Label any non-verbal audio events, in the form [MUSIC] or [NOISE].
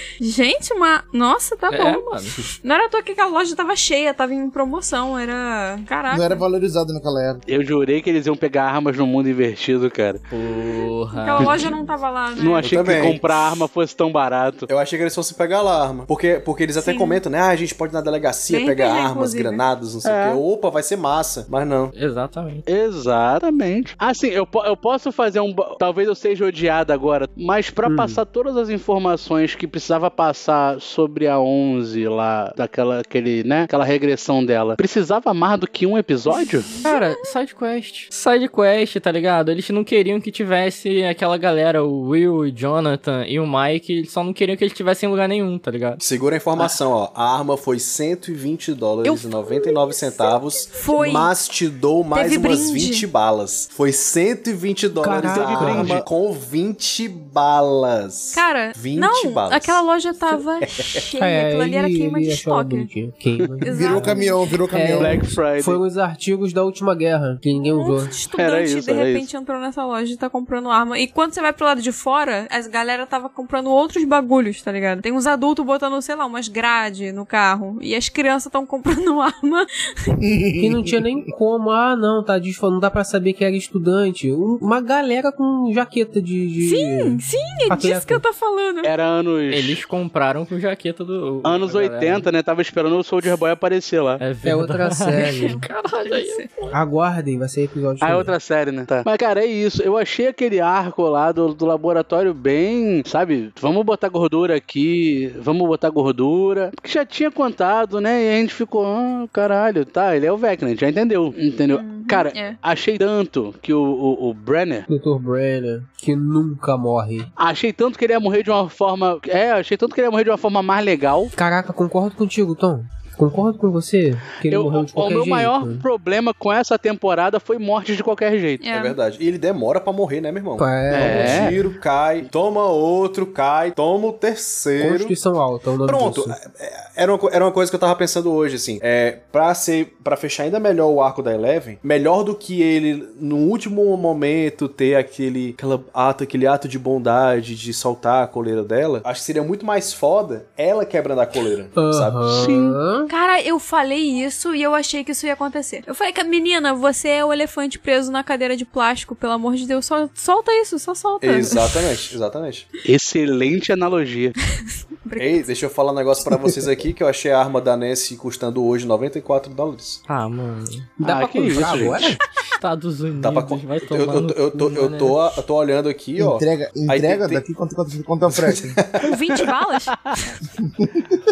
Gente, uma. Nossa, tá é, bom. mano. Não era à toa que aquela loja tava cheia, tava em promoção, era. Caraca. Não era valorizado naquela época. Eu jurei que eles iam pegar armas no mundo invertido, cara. Aquela Porra. loja não tava lá, né? Não achei que também. comprar arma fosse tão barato. Eu achei que eles fossem pegar lá a arma. Porque, porque eles até Sim. comentam, né? Ah, a gente pode ir na delegacia Bem pegar RPG, armas, inclusive. granadas, não sei o quê. Opa, vai ser massa. Mas não. Exatamente. Exatamente. Assim, eu, po- eu posso fazer um. bo- Talvez eu seja odiado agora, mas pra passar todas as informações que precisava passar sobre a 11 lá, daquela aquele, né, aquela regressão dela, precisava mais do que um episódio? Cara, side quest. Side quest, tá ligado? Eles não queriam que tivesse aquela galera, o Will, o Jonathan e o Mike, eles só não queriam que eles tivessem em lugar nenhum, tá ligado? Segura Ah. a informação, ó. A arma foi 120 dólares e 99 centavos. Foi. Mas te dou mais Teve umas brinde. 20 balas. Foi 120 dólares Caraca. a arma com 20 balas. Cara, 20 não, balas. aquela loja tava cheia, aquilo ali era É, ele- queima de ele achou estoque. né? bonitinho. [LAUGHS] Queima. Exato. É. Virou caminhão, virou caminhão. [LAUGHS] Black Friday. Foram os artigos da última guerra que ninguém Um usou. monte de Era estudante isso, de era repente isso. entrou nessa loja e tá comprando arma. E quando você vai pro lado de fora, as galera tava comprando outros bagulhos, tá ligado? Tem uns adultos botando, sei lá, umas grade no carro. E as crianças estão comprando [LAUGHS] arma. E não tinha nem como. Ah, não, tá desfalando. Não dá pra saber que era estudante. Um- Uma galera com jaqueta de. de- Sim, sim, é disso Atleta. que eu tô falando. Era anos. Eles compraram com jaqueta do. Anos da galera. 80, né? Tava esperando o Soldier Boy aparecer lá. É, É outra [LAUGHS] verdade. [LAUGHS] série. É, Caralho, aí. Aguardem, vai ser episódio. Ah, é final. outra série, né? Tá. Mas, cara, é isso. Eu achei aquele arco lá do, do laboratório bem, sabe? Vamos botar gordura aqui, vamos botar gordura. Porque já tinha contado, né? E a gente ficou, ah, caralho, tá, ele é o Vecna, a gente já entendeu, entendeu? Uhum. cara, é. achei tanto que o, o, o Brenner, Dr. Brenner, que nunca morre. achei tanto que ele ia morrer de uma forma... É, achei tanto que ele ia morrer de uma forma mais legal. Caraca, concordo contigo, Tom. Concordo com você que ele Eu- morreu o, de o qualquer meu jeito. né? maior problema com essa temporada foi morte de qualquer jeito. É verdade. E ele demora pra morrer, né, meu irmão? É, É. Toma um tiro, cai. Toma outro, cai. Toma o terceiro. Constituição alta, é o nome Pronto, disso. é, é, era uma, co- era uma coisa que eu tava pensando hoje, assim. É, pra, ser, pra fechar ainda melhor o arco da Eleven, melhor do que ele, no último momento, ter aquele, aquela ato, aquele ato de bondade, de soltar a coleira dela, acho que seria muito mais foda ela quebrando a coleira, sabe? Aham. Cara, eu falei isso e eu achei que isso ia acontecer. Eu falei, "Ca- menina, você é o elefante preso na cadeira de plástico, pelo amor de Deus, só solta isso, só solta. Exatamente, exatamente. Excelente analogia. Ei, deixa eu falar um negócio pra vocês aqui, que eu achei a arma da Nancy custando hoje 94 dólares. Ah, mano. Dá Ah, pra que comprar isso, agora? Estados Unidos Dá Tá pra... co- vai Eu, tomar eu, no eu, tô, cu, eu, né? tô, eu tô olhando aqui, ó. Entrega, Aí entrega tem- daqui quanto quanto quanto a frete. [LAUGHS] Com 20 [LAUGHS] balas?